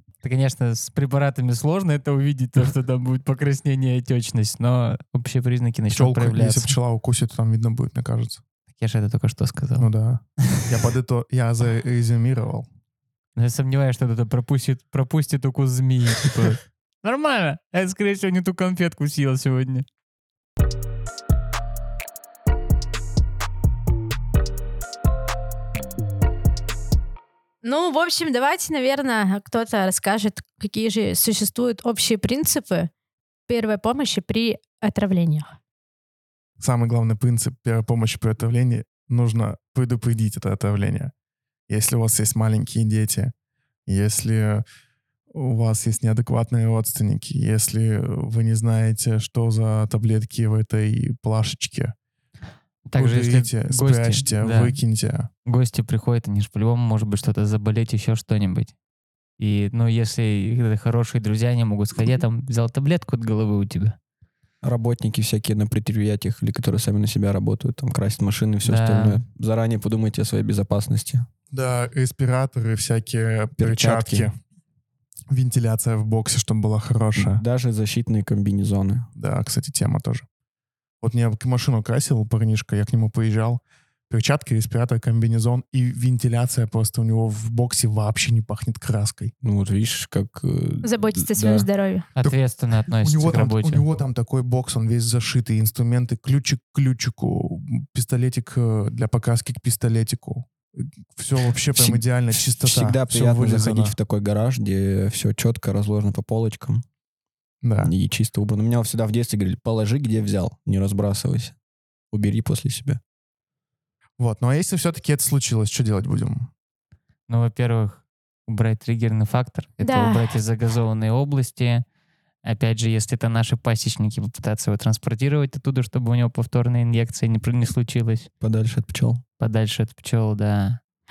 Это, конечно, с препаратами сложно это увидеть, то, что там будет покраснение и отечность, но общие признаки начнут Пчелка, если проявляться. пчела укусит, там видно будет, мне кажется. Я же это только что сказал. Ну да. Я под это, я э, зарезюмировал. Но я сомневаюсь, что это пропустит, пропустит укус змеи. типа, Нормально. Это, скорее всего, не ту конфетку съел сегодня. Ну, в общем, давайте, наверное, кто-то расскажет, какие же существуют общие принципы первой помощи при отравлениях. Самый главный принцип первой помощи при отравлении — нужно предупредить это отравление. Если у вас есть маленькие дети, если у вас есть неадекватные родственники, если вы не знаете, что за таблетки в этой плашечке, Также, если уберите, гости, спрячьте, да, выкиньте. гости приходят, они же по-любому может быть что-то заболеть, еще что-нибудь. И, ну, если это хорошие друзья, они могут сказать, я там взял таблетку от головы у тебя. Работники всякие на предприятиях, или которые сами на себя работают, там красят машины и все Да. остальное. Заранее подумайте о своей безопасности. Да, респираторы, всякие Перчатки. перчатки. Вентиляция в боксе, чтобы была хорошая. Даже защитные комбинезоны. Да. кстати, тема тоже. Вот мне машину красил парнишка, я к нему поезжал. Перчатки, респиратор, комбинезон и вентиляция просто у него в боксе вообще не пахнет краской. Ну вот видишь, как... э, Заботиться о Заботиться своем здоровье. Ответственно У относится него, к там, работе. у него там такой бокс, он весь зашитый, инструменты, ключик к ключику, пистолетик э, для покраски к пистолетику. Все вообще прям Всег- идеально, чистота. Всегда всё приятно вылизано. заходить в такой гараж, где все четко разложено по полочкам Да. и чисто убрано. Меня всегда в детстве говорили, положи, где взял, не разбрасывайся. Убери после себя. Вот, ну а если все-таки это случилось, что делать будем? Ну, во-первых, убрать триггерный фактор. Это Да. убрать из загазованной области. Опять же, если это наши пасечники, попытаться его транспортировать оттуда, чтобы у него повторная инъекция не, пр- не случилась. Подальше от пчел. Подальше от пчел, да.